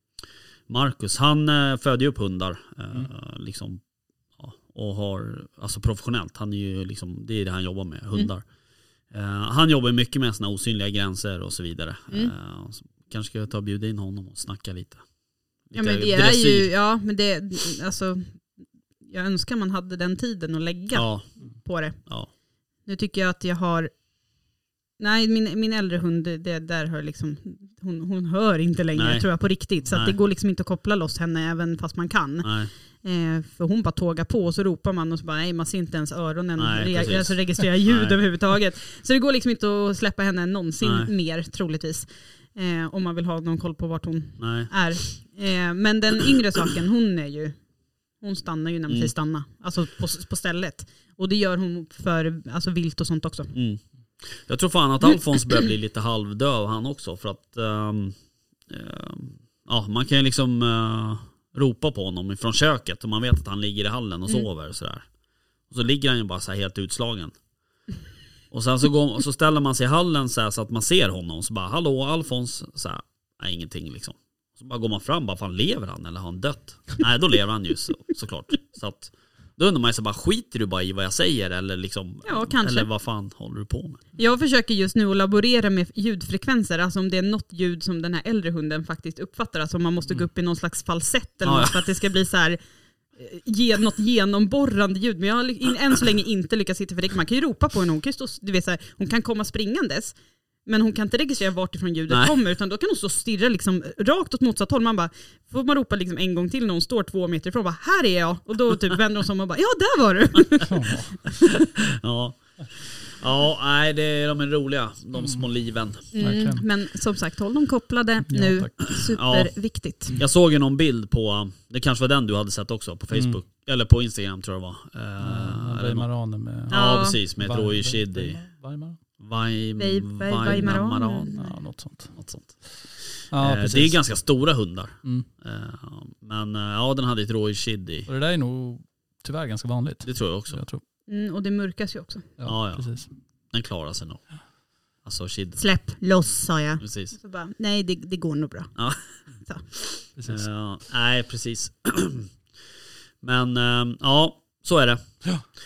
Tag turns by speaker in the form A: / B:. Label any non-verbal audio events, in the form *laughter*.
A: Marcus, han eh, föder ju upp hundar. eh,
B: Mm.
A: liksom, ja, och har, alltså professionellt, han är ju liksom, det är det han jobbar
B: Mm.
A: med, hundar. Eh, han jobbar ju mycket med sina osynliga gränser och så vidare.
B: Mm.
A: Eh, så kanske ska jag ta och bjuda in honom och snacka lite.
B: Ja men
A: Lite
B: det är
A: dressyr.
B: ju, ja men det, alltså jag önskar man hade den tiden att lägga
A: Ja,
B: på det.
A: ja.
B: Nu tycker jag att jag har, nej min, min äldre hund, det- det där hör liksom, hon, hon hör inte längre
A: Nej.
B: tror jag på riktigt. Så att
A: Nej.
B: det går liksom inte att koppla loss henne även fast man kan.
A: Nej.
B: Eh, för hon bara tågar på och så ropar man och så bara nej man ser inte ens öronen,
A: Nej, precis.
B: re- alltså registrera ljud
A: Nej.
B: överhuvudtaget. Så det går liksom inte att släppa henne någonsin
A: Nej.
B: mer troligtvis. Eh, om man vill ha någon koll på vart hon
A: Nej.
B: är. Eh, men den yngre saken, hon är ju, hon stannar ju när man
A: Mm.
B: säger stanna. Alltså på, på stället. Och det gör hon för alltså, vilt och sånt också.
A: Mm. Jag tror fan att Alfons börjar bli lite halvdöv han också för att ehm, ehm, ja, man kan ju liksom eh, ropa på honom från köket och man vet att han ligger i hallen och
B: Mm.
A: sover och sådär. Och så ligger han ju bara så här helt utslagen. Och sen så, går, så ställer man sig i hallen så, här så att man ser honom så bara hallå Alfons, så här, nej ingenting liksom. Så bara går man fram bara fan lever han eller har han dött? Nej då lever han ju så, såklart. Så att, då undrar man ju så här, bara skiter du bara i vad jag säger eller liksom
B: Ja, kanske.
A: eller vad fan håller du på med?
B: Jag försöker just nu att laborera med ljudfrekvenser, alltså om det är något ljud som den här äldre hunden faktiskt uppfattar, alltså om man måste gå upp i någon slags falsett eller
A: Mm. Ja,
B: något
A: ja.
B: för att det ska bli så här eh, ge något genomborrande ljud. Men jag har ly- än så länge inte lyckats hitta, för det, man kan ju ropa på henne, hon kan, ju stå, du vet, så här, hon kan komma springandes, men hon kan inte registrera vart ifrån ljudet
A: Nej.
B: kommer, utan då kan hon stå och stirra liksom, rakt åt motsatt håll. Man bara, får man ropa liksom en gång till när hon står två meter ifrån, bara, här är jag, och då typ vänder hon sig om och bara, ja där
A: *laughs*
B: var du.
A: Ja. Ja, nej det är de är roliga,
C: Mm.
A: de små liven.
C: Verkligen.
B: Mm, Men som sagt, håll dem kopplade
C: Ja,
B: nu.
C: tack.
B: Superviktigt.
A: Jag såg ju någon bild på, det kanske var den du hade sett också,
C: Mm.
A: på Facebook, eller på Instagram tror jag det var. Eh,
C: Ah,
A: eller någon-
C: Weimaraner med...
A: ja,
B: Ja.
A: precis, med ett rådjurskid i
C: Weimar?
A: Weim-
B: Wei- Wei-
A: Weimaraner.
B: Weimaraner.
C: Ja, något sånt.
A: Något sånt.
C: Ja,
A: Mm. Eh,
C: precis.
A: det är ganska stora hundar.
C: Mm.
A: Eh, Men eh, ja, den hade ett rådjurskid i.
C: Och det där är nog tyvärr ganska vanligt.
A: Det tror jag också.
C: Jag tror.
B: Mm, och det mörkas ju också.
A: Ja, ja.
C: Precis.
A: Den klarar sig nog. Alltså kid.
B: Släpp loss sa jag.
A: Precis.
B: Så bara, nej det, det går nog bra.
C: *laughs* precis.
A: Ja, Eh, nej, precis. *clears throat* Men eh, ja, så är det.
C: Ja.